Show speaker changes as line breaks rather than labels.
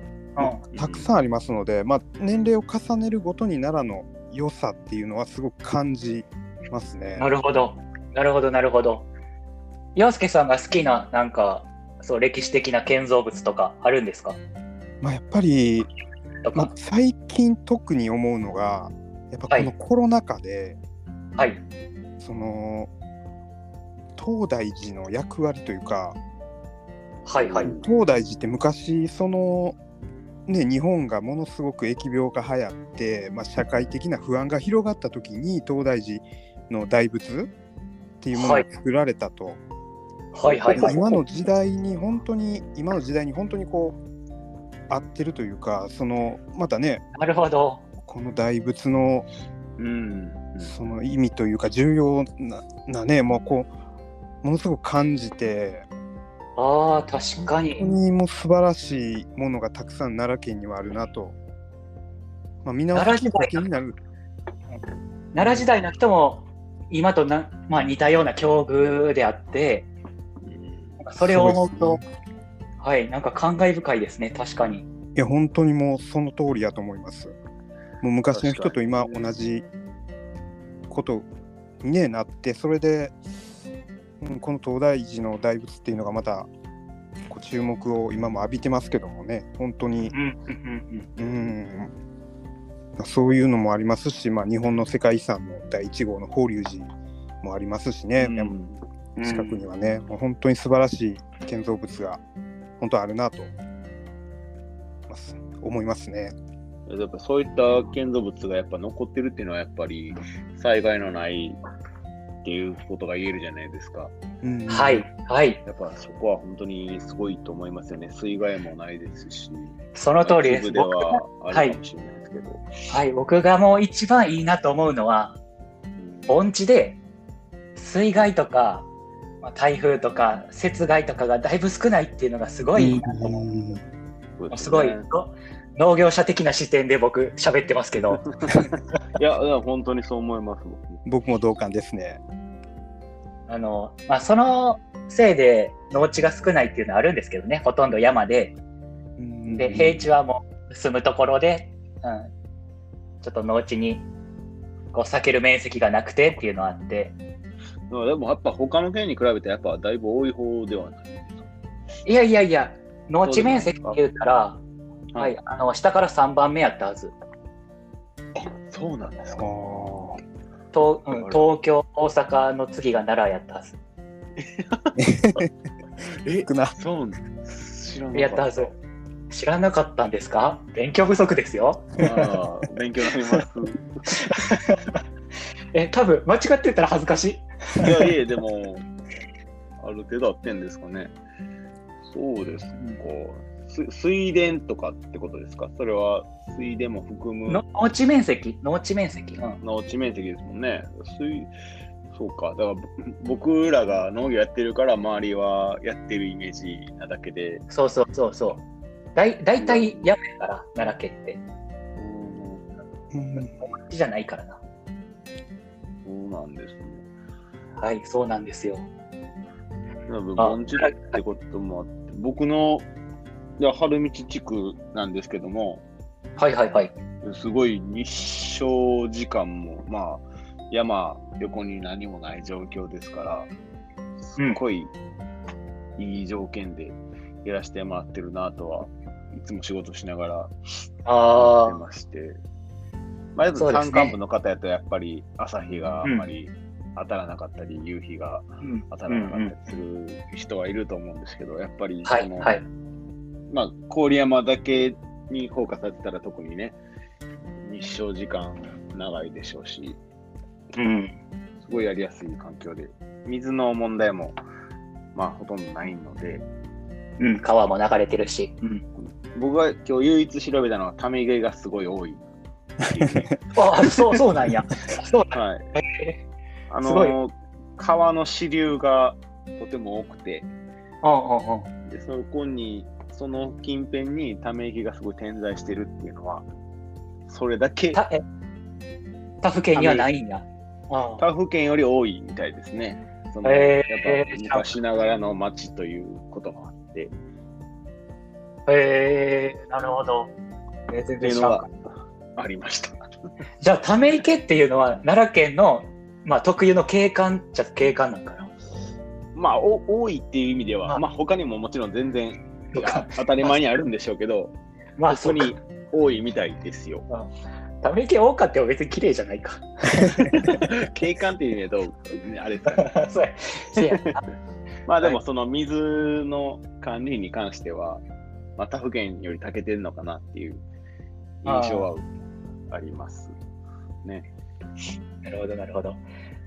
うん
たくさんありますので、まあ、年齢を重ねるごとに奈良の良さっていうのはすごく感じますね。
なるほど。なるほど、なるほど。洋介さんが好きな、なんか、そう、歴史的な建造物とかあるんですか
まあ、やっぱり、
と
まあ
か、。
最近特に思うのがやっぱこの
は
コロナ禍で、
はい。
その東大寺の役割というか
はいはい。
東大寺って昔そのね日本がものすごく疫病が流行って、まあ、社会的な不安が広がった時に東大寺の大仏っていうもの
は
が
い
作られたと、
はいはいはい。
今の時代に本当に今の時代に本当にこう合ってるというかそのまたね
なるほど。
この大仏の
うん。
その意味というか重要ななねもうこうものすごく感じて
ああ、確か
本
に。
当にもう素晴らしいものがたくさん奈良県にはあるなと、まあ、見直
奈
すき
良
っ
時代
かけになる
奈良時代の人も、今とな、まあ、似たような境遇であって、なんかそれを思う
そ
と、
うですね
はい、なんか感慨深いですね、確かに。
いや本当にもうその通りやと思いますもう昔の人と今同じことに、ね、なってそれで、うん、この東大寺の大仏っていうのがまたこう注目を今も浴びてますけどもね本当に
うんうんうん
うん、そういうのもありますし、まあ、日本の世界遺産の第1号の法隆寺もありますしね、
うん
近くにはね、もう本当に素晴らしい建造物が本当あるなとます思いますね。
やっぱそういった建造物がやっぱ残ってるっていうのはやっぱり災害のないっていうことが言えるじゃないですか。
うん
はい、はい、
やっぱそこは本当にすごいと思いますよね。水害もないですし。
その通りで
一
す。
部で
僕が
はあるかもしれないですけど。
はい、僕がもう一番いいなと思うのは、盆地で水害とか、まあ台風とか、雪害とかがだいぶ少ないっていうのがすごいいいなと思う。
うん
うん
もうすごい、
そうですね
の農業者的な視点で僕、喋ってますけど、
いや、いや本当にそう思います。僕も
僕も同感ですね。
あのまあ、そのせいで農地が少ないっていうのはあるんですけどね、ほとんど山で。
うん
で平地はもう住むところで、うん、ちょっと農地にこう避ける面積がなくてっていうのはあって
でもやっぱ他の県に比べてやっぱだいぶ多い方ではないです
いやいやいや農地面積って言うたら、
か。
はい、あの下から3番目やったはず
そうなんです
あ
か。
ー
東,、うん、東京大阪の次が奈良やったはず
え
少な
そうなん知らな
やったはず知らなかったんですか勉強不足ですよ
ああ勉強になります。
え多分間違ってたら恥ずかしい
いやいや、でも、ある程度あってんですかね。そうですか。す水田とかってことですかそれは水田も含む
の農地面積農地面積、うん、
農地面積ですもんね。水そうか、だからぼ僕らが農業やってるから、周りはやってるイメージなだけで、
そうそうそうそうだい大体山やから奈良県って
うん
農地じゃないからな
そうなんですね。
はい、そうなんですよ。
多分盆地ってこともあって、僕のいや春道地区なんですけども、
はいはいはい。
すごい日照時間も、まあ、山横に何もない状況ですから、すっごいいい条件でやらせてもらってるなとは、いつも仕事しながら思って
あ
まして、まあ、やっ
そう
ぱ
ですね
山間部の方やとやっぱり朝日があんまり当たらなかったり、夕日が
あ、うん
当たらなかったりする人はいると思うんですけど、やっぱり
は
そ
い
の、
はい。
まあ、郡山だけにフォーカスされてたら特にね、日照時間長いでしょうし、
うん。
すごいやりやすい環境で、水の問題も、まあ、ほとんどないので、
うん、川も流れてるし。うん、
僕が今日唯一調べたのは、ため毛がすごい多いっ ていうね。
ああ、 そうそうなんや。そうなん
はい。
や。
あ
すごい
のー川の支流がとても多くて、
うんうんうん。
でそこに、その近辺にため池がすごい点在してるっていうのは、それだけ
たえ他府県にはないんや。ああ
他府県より多いみたいですね。その
へー
やっぱ昔ながらの町ということもあって、
へえ、なるほど。え全
っ
然
ていう
知
の
らんか
がありました。
じゃあ、ため池っていうのは奈良県の、まあ、特有の景観っちゃ景観なんかな。
まあ、お多いっていう意味では、
あ
まあ、他にももちろん全然
とか、
当たり前にあるんでしょうけど、
まあ、そ
そこ
こ
に
に。
多いみたいです よ。
ため池多かったよ、別に綺麗じゃないか。
景観っていう意味でどうあれですかね。
そうや。そう や。
まあでも、その水の管理に関しては、まあ、他府県より長けてるのかなっていう印象はあります。
なるほど、なるほど。